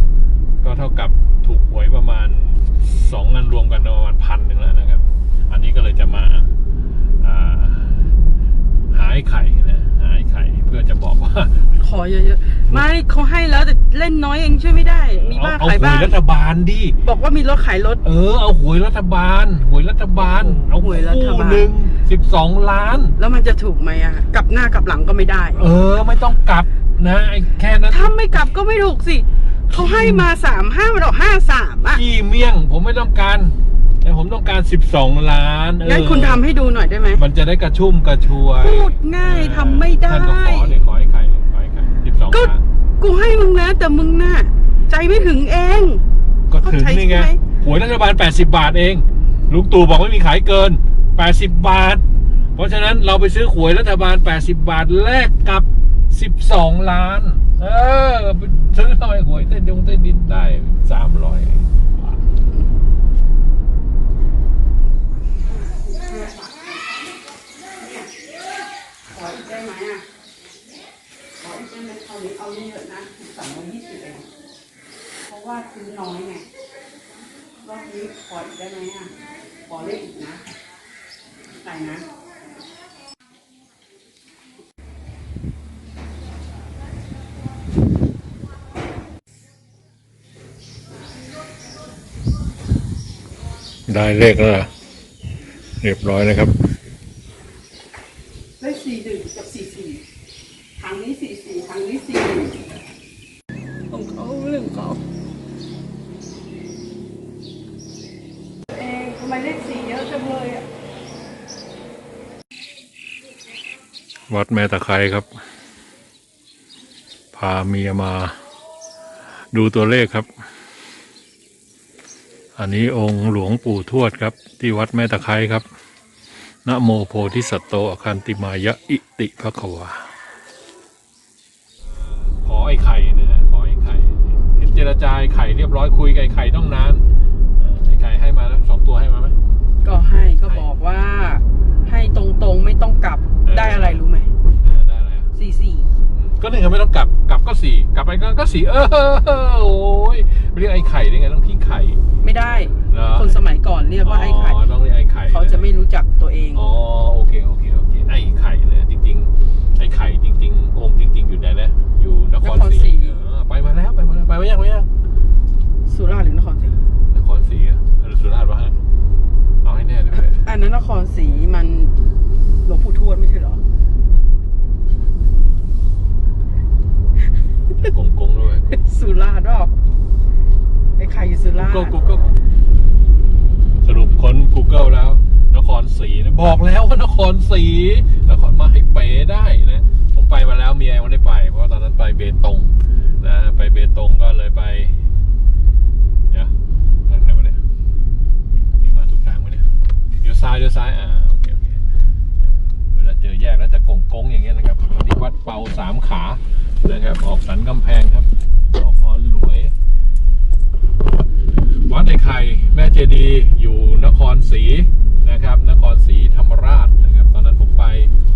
ก็เท่ากับถูกหวยประมาณสองงานรวมกันประมาณพันหนึ่งแล้วนะครับ อันนี้ก็เลยจะมาอ่าหาไอ้ไข่นะหาไอ้ไข่เพื่อจะบอกว่า ขอเยอะๆ ไม่เขาให้แล้วแต่เล่นน้อยเองช่วยไม่ได้ มีบ้างเอาขายหวบ้ายงรัฐบาลดิ บอกว่ามีรถขายรถ เออ เอาหวยรัฐบาล หวยรัฐบาลโอ้เอาโหหวยรัฐคู่บาลหนึ่งสิบสองล้าน แล้วมันจะถูกไหมอะ กลับหน้ากลับหลังก็ไม่ได้ เออ ไม่ต้องกลับนะไอ้แค่นั้นถ้าไม่กลับก็ไม่ถูกสิเขาให้มาสามห้ามันออกห้าสามอะขี้เมี่ยง ผมไม่ต้องการแต่ผมต้องการสิบสองล้านเอองั้นคุณทำให้ดูหน่อยได้ไหม มันจะได้กระชุ่มกระชวยพูดง่ายทำไม่ได้ ท่านก็ขอเนี่ยขอให้ไข่ขอให้ไข่สิบสองก็ล้าน กูให้มึงนะแต่มึงน่ะใจไม่ถึงเอง ก็ถึงเข้าใจนี่ไงใช่ไหม หวยรัฐบาล 80 บาทเอง ลุงตู่บอกไม่มีขายเกิน 80 บาท เพราะฉะนั้นเราไปซื้อหวยรัฐบาล 80 บาทแลกกับ 12 ล้าน เออไปซื้อทำไมหวยเต้นดงเต้นดินได้ 300บาท ขออีกได้ไหมอะ ขออีกได้ไหมเอานี้เอานี้เยอะนะสองร้อยยี่สิบเองเพราะว่าซื้อน้อยไง รอบนี้ขออีกได้ไหมอะ ขอเลขอีกนะใส่นะ ได้เลขแล้วเรียบร้อยนะครับเลขสี่หนึ่งกับสี่สี่ทางนี้สี่สี่ทางนี้สี่หนึ่งของเขาเรื่องเขาเองทำไมเลขสี่เยอะจังเลยอะวัดแม่ตะไคร้ครับ พาเมียมา ดูตัวเลขครับ อันนี้องค์หลวงปู่ทวดครับ ที่วัดแม่ตะไคร้ครับนะโมโพธิสัตโตอคันติมายะอิติภควาขอไอ้ไข่นะฮะขอไอ้ไข่เห็นเจรจาไอ้ไข่เรียบร้อยคุยกับไอ้ไข่ต้องนานเออไอ้ไข่ให้มาแล้วสองตัวให้มาไหมก็ให้ก็บอกว่า ให้ตรงๆไม่ต้องกลับเออได้อะไรรู้ไหมเออได้อะไรอะสี่สี่ ก็นี่ไงไม่ต้องกลับกลับก็สี่กลับไปก็ก็สี่เออโอ้ยเรียกไอ้ไข่ได้ไงต้องพี่ไข่ ไม่ได้เหรอคนสมัยก่อนเรียกว่าไอ้ไข่อ๋อต้องเรียกไอ้ไข่เขาจะไม่รู้จักตัวเอง อ๋อโอเคโอเคโอเคไอ้ไข่เลยจริง ๆ ไอ้ไข่จริง ๆ องค์จริง ๆ อยู่ไหนนะอยู่นคร นคร ศ ศรี รีเออไปมาแล้วไปมาแล้วไปมายังไปยัง สุราษฎร์หรือนครศรี นครศรีอะเออสุราษฎร์วะฮะเอาให้ ครศรีนครมาให้เป๋ได้นะผมไปมาแล้วเมียไม่ได้ไป เพราะตอนนั้นไปเบตงนะไปเบตงก็เลยไปเดี๋ยวทางไหนวะเนี่ยนี่มาถูกทางไหมเนี่ยเดี๋ยวซ้ายเดี๋ยวซ้ายอ่าโอเคโอเคเวลาเจอแยกแล้วจะโกงๆอย่างเงี้ยนะครับวันนี้วัดเป่าสามขานะครับออกสันกำแพงครับออกออนหลวยวัดไอ้ไข่แม่เจดีย์อยู่นครศรี นะครับ นครศรีธรรมราชนะครับ ตอนนั้นผมไป